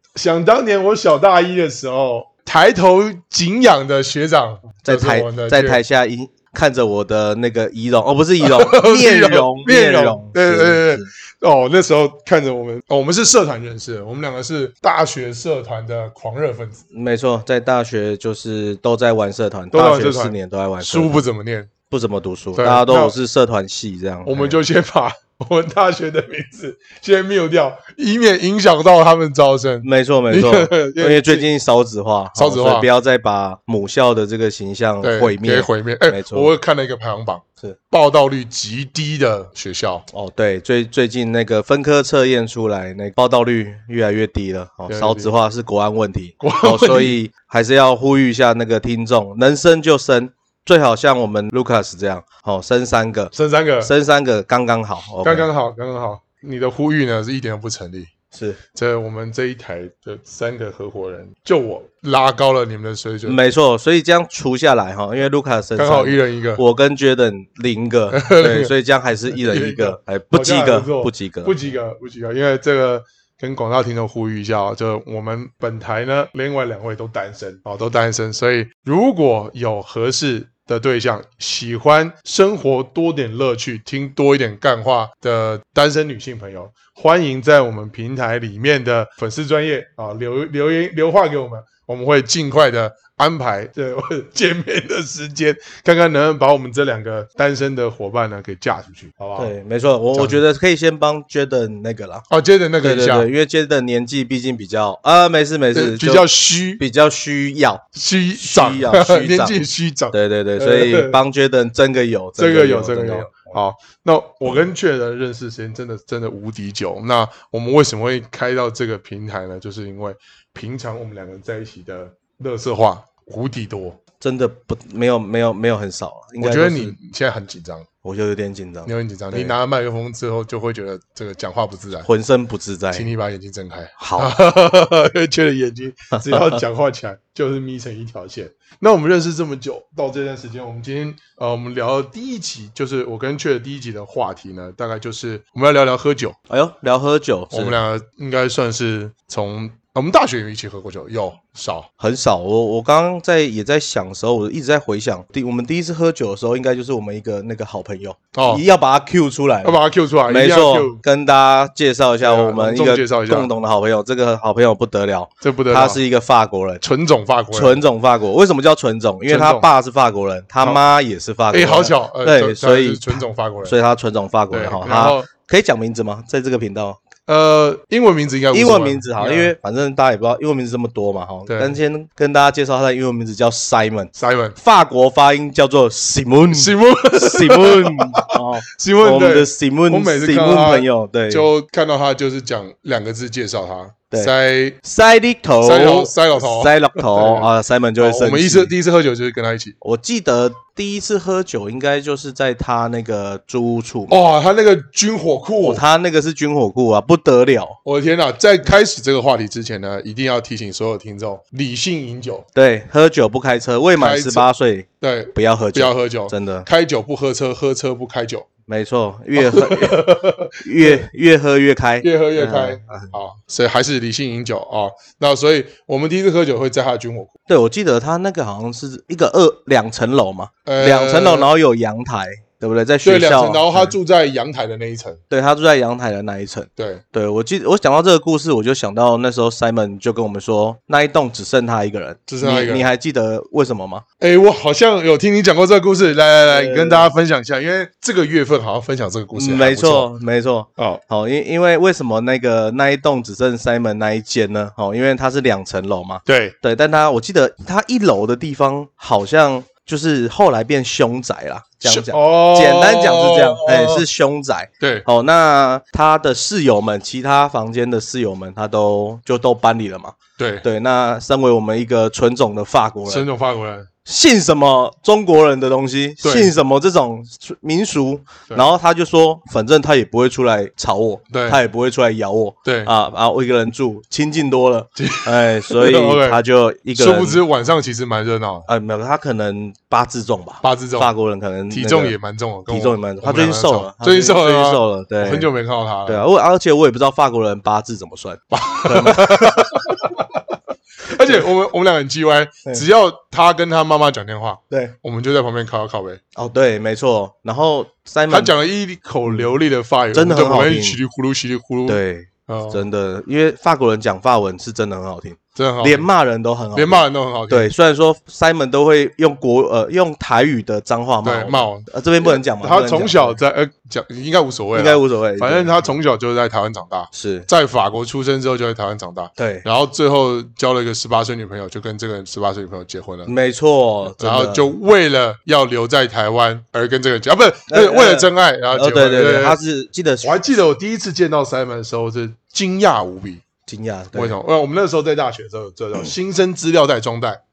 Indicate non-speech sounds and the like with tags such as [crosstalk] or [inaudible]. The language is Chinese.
想当年我小大一的时候，抬头敬仰的学长，在就是台我们的在雀台下一看着我的那个仪容，哦，不是 [laughs] 仪容不，是仪面容容，面面容容，对是对对，是哦，那时候看着我们，哦，我们是社团认识的，我们两个是大学社团的狂热分子，没错，在大学就是都在玩社团，都在玩大学社团四年都在玩社书团，不怎么念，不怎么读书，对大家那都是社团系这样。我们就先把我们大学的名字先 mute 掉，以免影响到他们招生。，没错没错 [laughs] 因因为为最近少子化，少子化好所以不要再把母校的这个形象对，嗯毁灭给。毁灭。哎、没错我看了一个排行榜，是报道率极低的学校，哦，对，最最近那个分科测验出来，那个报道率越来越低了。哦越，来越低少子化是国安问题，国安哦，所以还是要呼吁一下那个听众，能生就生，最好像我们 Lucas 这样，哦，生三个，剩三个，生三个刚刚好，OK，哦刚刚好，刚刚好。你的呼吁呢是一点都不成立。是这我们这一台的三个合伙人，就我拉高了你们的水准，没错，所以这样除下来哈，因为卢卡身刚好上一人一个，我跟 Jaden [laughs] 零个，对，所以这样还是一人一一个 [laughs] 个，哎，不及好像还格，错不及格，不及格，不及格。因为这个跟广大听众呼吁一下、哦，就我们本台呢，另外两位都单身哦，都单身，所以如果有合适。的对象喜欢生活多点乐趣，听多一点干话的单身女性朋友，欢迎在我们平台里面的粉丝专业啊留留言留话给我们，我们会尽快的安排这见面的时间，看看能不能把我们这两个单身的伙伴呢给嫁出去，好不好？对，没错，我这样我觉得可以先帮 Jaden 那个啦，哦，接着那个对一对下，对，因为 Jaden 年纪毕竟比较啊，没事没呃事，比就较虚比较需要，虚虚长，啊虚 [laughs] 年长纪虚长，对对呃对，所以帮 Jaden 争个友，这争个有友，这个争有。好，那我跟雀人认识时间真的真的无敌久。那我们为什么会开到这个平台呢？就是因为平常我们两个人在一起的乐色话无敌多。真的不没有没有没有很少，应该我觉得都你是现在很紧张，我就有点紧张你，很紧张，对你拿了麦克风之后就会觉得这个讲话不自然。浑身不自在。请你把眼睛睁开。好， [laughs] 缺了眼 [laughs] 睛，只要讲话起来就是眯成一条线。那我们认识这么久，到这段时间，我们今天呃，我们聊的第一集就是我跟缺的第一集的话题呢，大概就是我们要聊聊喝酒。哎呦，聊喝酒，我们是两个应该算是从、啊我们大学有一起喝过酒，有少很少。我我刚刚在也在想的时候，我一直在回想第我们第一次喝酒的时候，应该就是我们一个那个好朋友，哦，要把他 Q 出来。要把它 Q 出来，一没定要 Q，错，跟大家介绍一下对啊我们一隆重个介绍一下啊共同的好朋友。这个好朋友不得了，这不得了，他是一个法国人，纯种法国人，纯种法国。为什么叫纯种？因为他啊纯种爸是法国人，他妈也是法国哎，人。好，巧，呃、对纯所以他是纯种法国人，所以他纯种法国对，人哈。然他后可以讲名字吗？在这个频道，呃，英文名字应该无所英谓文名字好，嗯因为反正大家也不知道英文名字这么多嘛哈。对但先跟大家介绍他的英文名字叫 Simon。 Simon [laughs] 法国发音叫做 Simon Simon [laughs] Simon，哦， Simon 我们对的 Simon 我每次看到 Simon 他朋友，对，就看到他就是讲两个字介绍他，对塞塞里头，塞老塞老头。塞老 [laughs] 头对啊，Simon 就会好生我气。们一次第一次喝酒就是跟他一起，我记得第一次喝酒应该就是在他那个租屋处，哇，他那个军火库，哦，他那个是军火库啊，不得了，我的天哪！在开始这个话题之前呢，一定要提醒所有听众理性饮酒，对，喝酒不开车，未满开车十八岁对，不要喝不要酒，喝酒，真的开酒不喝车，喝车不开酒，没错，越喝 [laughs] 越越喝越开，越喝越开嗯啊、所以还是理性饮酒啊、那所以我们第一次喝酒会在他的军火库，对，我记得他那个好像是一个二两层楼嘛，呃两层楼，然后有阳台，对不对？在对学两校啊层，，然后他住在阳台的那一层，对他住在阳台的那一层。对，对我记，我想到这个故事，我就想到那时候 Simon 就跟我们说，那一栋只剩他一个人，只剩他一个人你。你还记得为什么吗？哎，我好像有听你讲过这个故事，来来来，对你跟大家分享一下，因为这个月份好像分享这个故事，嗯没，错，没错。哦，好，因因为为什么那个那一栋只剩 Simon 那一间呢？哦，因为它是两层楼嘛。对，对，但他我记得他一楼的地方好像就是后来变凶宅啦，这样讲，哦，简单讲是这样，哎、哦是凶宅。对，哦，那他的室友们，其他房间的室友们，他都就都搬离了嘛。对，对，那身为我们一个纯种的法国纯人，种法国人，信什么中国人的东西，对信什么这种民俗，对然后他就说，反正他也不会出来吵我，对他也不会出来咬我，对，啊啊，我一个人住，清静多了， [laughs] 哎，所以 OK 他就一个殊人不，知晚上其实蛮热闹的，呃，没有，他可能八字重吧，八字重，法国人可能体那重个也蛮重的，跟我体重也蛮，我他们最近两个瘦重了，他最近瘦了最近吗，瘦了，对，我很久没看到他了。对啊，我而且我也不知道法国人八字怎么算，而且我们我们俩很 G Y，对只要他跟他妈妈讲电话，对，我们就在旁边靠靠呗。哦对，没错，然后他 Simon 讲了一口流利的法语，真的我们很好就我们听稀里呼噜稀里呼噜。，对，哦，真的，因为法国人讲法文是真的很好听，真的很好听，连骂人都很好，哦连。骂人都很好听。哦对，虽然说 Simon 都会用国呃用台语的脏话骂对，我，骂我。呃这边不能讲嘛，不他能讲从小在呃讲应该无所谓应啦，该无所谓，反正对他从小就在台湾长大，是在法国出生之后就在台湾长大，对，然后最后交了一个十八岁女朋友，就跟这个十八岁女朋友结婚了。没错，然真后的就为了要留在台湾而跟这个人结，啊，不是，呃呃为了呃真爱，然后哦结婚。对对对，他是记得我还记得我第一次见到 Simon 的时候是惊讶无比，惊讶，对为什么？呃因为我们那时候在大学的时候有 [clears throat] 这种新生资料袋装袋，